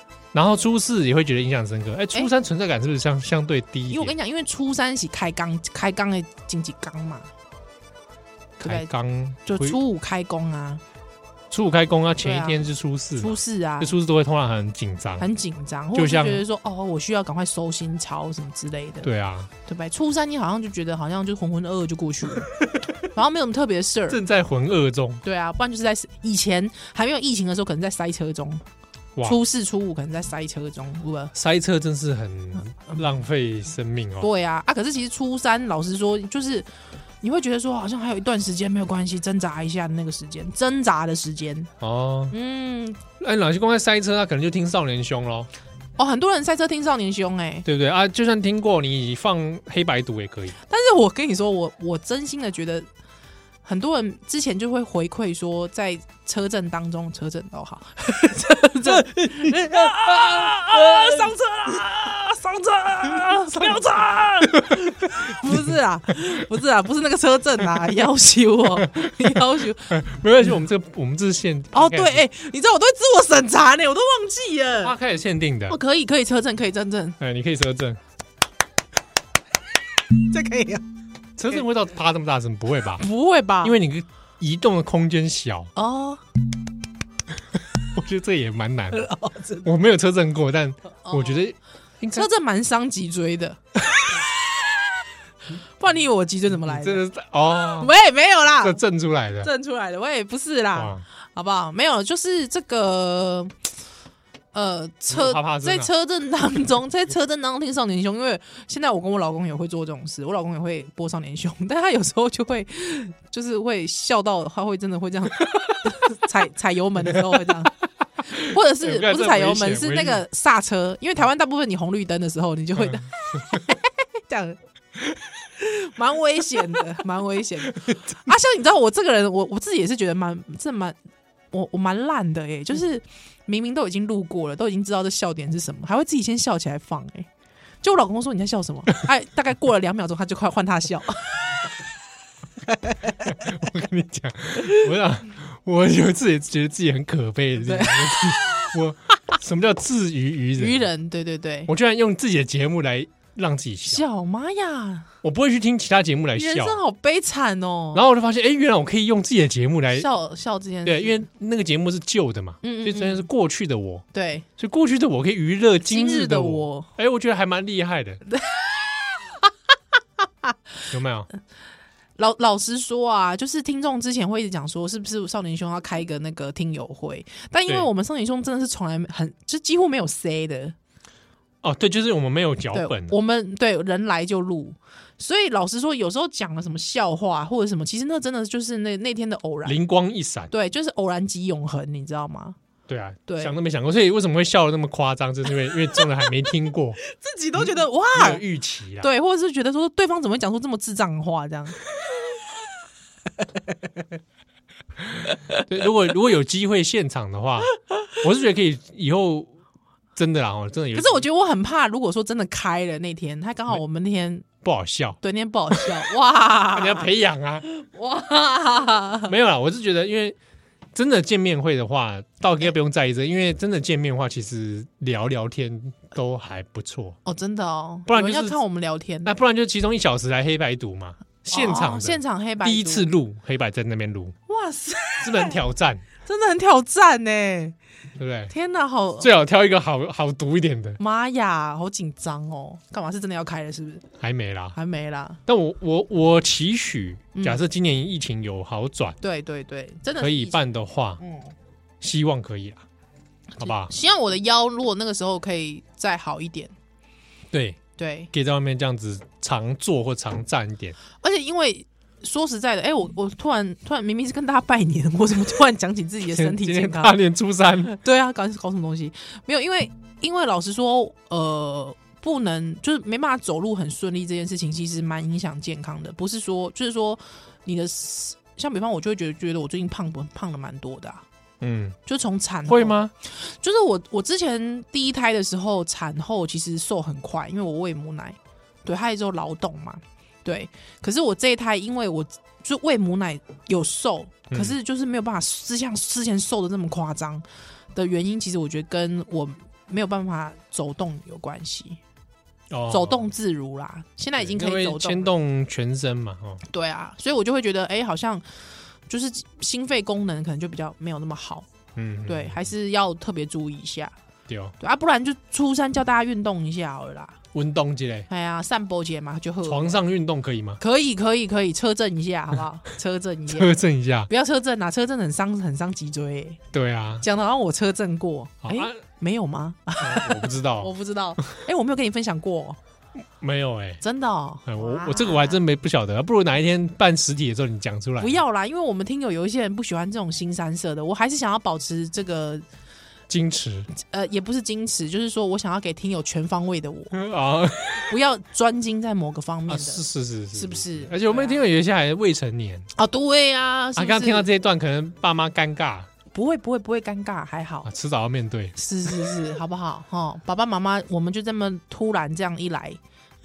然后初四也会觉得印象深刻。哎，初三存在感是不是相相对低一因为我跟点？你讲，因为初三是开刚开刚的经济刚嘛，对不开对？刚就回初五开工啊，初五开工啊，前对一啊天是初四嘛，初四啊这，初四都会通常很紧张。很紧张，或就者是像觉得说哦，我需要赶快收心操什么之类的，对啊，对吧？初三你好像就觉得好像就浑浑噩噩就过去 了，好像没有什么特别的事儿。正在浑噩中，对啊，不然就是在以前还没有疫情的时候，可能在塞车中哇，初四初五可能在塞车中，对吧？塞车真是嗯很浪费生命哦。对啊，啊，可是其实初三，老实说，就是你会觉得说，好像还有一段时间没有关系，挣扎一下的那个时间，挣扎的时间，哦，嗯，哎，老师公在塞车，他可能就听少年凶咯，哦，很多人赛车听少年凶哎、对不对啊？就算听过，你放黑白读也可以。但是我跟你说，我我真心的觉得，很多人之前就会回馈说，在车震当中，车震都好， 车震啊啊啊上车啦，上车啦，不要车，不是啊，不是啊，不是那个车震啊，要求哦， 要求没关系，我们这个我们这是限哦，对，哎、你知道我都会自我审查呢，我都忘记了他。开始限定的哦，，可以，可以车震，可以车震，哎，你可以车震，这可以啊？车震会到啪这么大声，不会吧？不会吧？因为你移动的空间小，哦，我觉得这也蛮难的。哦真的我没有车震过，但我觉得应该车震蛮伤脊椎 的，不然你以为我脊椎怎么来真的？的是哦，喂，没有啦这，震出来的。震出来的，喂，不是啦，哇，好不好？没有，就是这个。呃，车怕怕声啊在车震当中， 在车震当中听少年凶，因为现在我跟我老公也会做这种事，我老公也会播少年凶，但他有时候就会就是会笑到，他会真的会这样 踩踩油门的时候会这样，或者哎是我看不是这踩油危险门，是危那险嗯个刹车，因为台湾大部分你红绿灯的时候，你就会 这样。蛮危险的，蛮危险的啊！像你知道我这个人，我我自己也是觉得蛮，这蛮我我蛮烂的耶、欸就是明明都已经路过了，都已经知道这笑点是什么，还会自己先笑起来放哎、就我老公说你在笑什么？哎，大概过了两秒钟，他就快换 他笑。我跟你讲，我想我有自己觉得自己很可悲的地方，我什么叫自娱于人？愚，人，对对对，我居然用自己的节目来让自己笑，小妈呀，我不会去听其他节目来人笑。生好悲惨哦。然后我就发现，哎，原来我可以用自己的节目来，笑笑这件事，对，因为那个节目是旧的嘛，嗯嗯所以真的是过去的我，对所以过去的我可以娱乐今今日日的的我。我，哎，我觉得还蛮厉 害的，有没有？老老实说啊，就是听众之前会一直讲说，是不是少年兄要开一个那个听友会？但因为对我们少年兄真的是从来很就几乎没有 say 的，哦，对，就是我们没有脚对本，，啊我们对人来就录，所以老实说，有时候讲了什么笑话或者什么，其实那真的就是那那天的偶然，灵光一闪。对，就是偶然即永恒，你知道吗？对啊，对想都没想过，所以为什么会笑的那么夸张，就是因为 因为真的还没听 过，自己都觉得哇，没有预期啦。，对，或者是觉得说对方怎么会讲出这么智障的话这样。对如果如果有机会现场的话，我是觉得可以以后真的啦，哦，真的有。可是我觉得我很怕，如果说真的开了那天，他刚好我们那天不好笑，对那天不好笑，哇， 你要培养 啊， 哇，没有啦，我是觉得因为。真的见面会的话，倒应该不用在意这，因为真的见面的话，其实聊聊天都还不错。哦，真的哦，不然有人就是要看我们聊天，那不然就其中一小时来黑白读嘛，现场的、哦现场黑白第一读次，录黑白在那边录，哇塞，是不是很挑战？ 真的很挑战呢！对不对？天哪，好最好挑一个好好读一点的，妈呀，好紧张哦！干嘛是真的要开了？是不是？还没啦。还没啦。但我我我期许，嗯假设今年疫情有好转，对对对，真的是可以疫情。办的话，嗯，希望可以啦，好吧？希望我的腰如果那个时候可以再好一点。对，对，可以在外面这样子常坐或常站一点，而且因为说实在的，哎、我我突然突然明明是跟大家拜年，我怎么突然讲起自 己的 身体今健天康？大年初三， 对啊，搞搞什么东西？没有，因为因为老实说，呃，不能就是没办法走路很顺利这件事情，其实蛮影响健康的。不是说就是说你的像比方，我就会觉得觉得我最近胖不胖了蛮多的、啊，嗯，就从产后会？吗？就是我我之前第一胎的时候产后其实瘦很快，因为我喂母奶，对，它也只有劳动嘛，对。可是我这一胎，因为我就喂母奶有瘦，嗯可是就是没有办法之像之前瘦的那么夸张的原因，其实我觉得跟我没有办法走动有关系，哦走动自如啦。现在已经可以因走为动牵了，动全身嘛，哦，对啊，所以我就会觉得，哎、好像就是心肺功能可能就比较没有那么好，嗯，对，还是要特别注意一下，对哦，对啊，不然就出山叫大家运动一下好了啦。运动之类，哎呀，散步节嘛，就喝床上运动可以吗？可以可以可以，车震一下好不好？ 车震一下，车震一下，不要车震啊，车震很伤很伤脊椎、欸。对啊，讲的好像我车震过，好哎、啊，哦没有吗？我不知道 我，不知道，哎、我没有跟你分享过，没有哎，真的、哦。哎，我哇我这个我还真没不晓得，不如哪一天办实体的时候你讲出来。不，要啦，因为我们听友有一些人不喜欢这种新三色的，我还是想要保持这个矜持呃，也不是矜持，就是说我想要给听友全方位的我， 啊不要专精在某个方面啊，的。是是是嗯是不是而且我们听到有一些还未成年，啊，对呀、啊，啊，是不刚刚听到是这一段，可能爸妈尴尬不会不会不会尴尬，还好啊，。迟早要面对。是是是，好不好？ 哦，爸爸妈妈，我们就这么突然这样一来，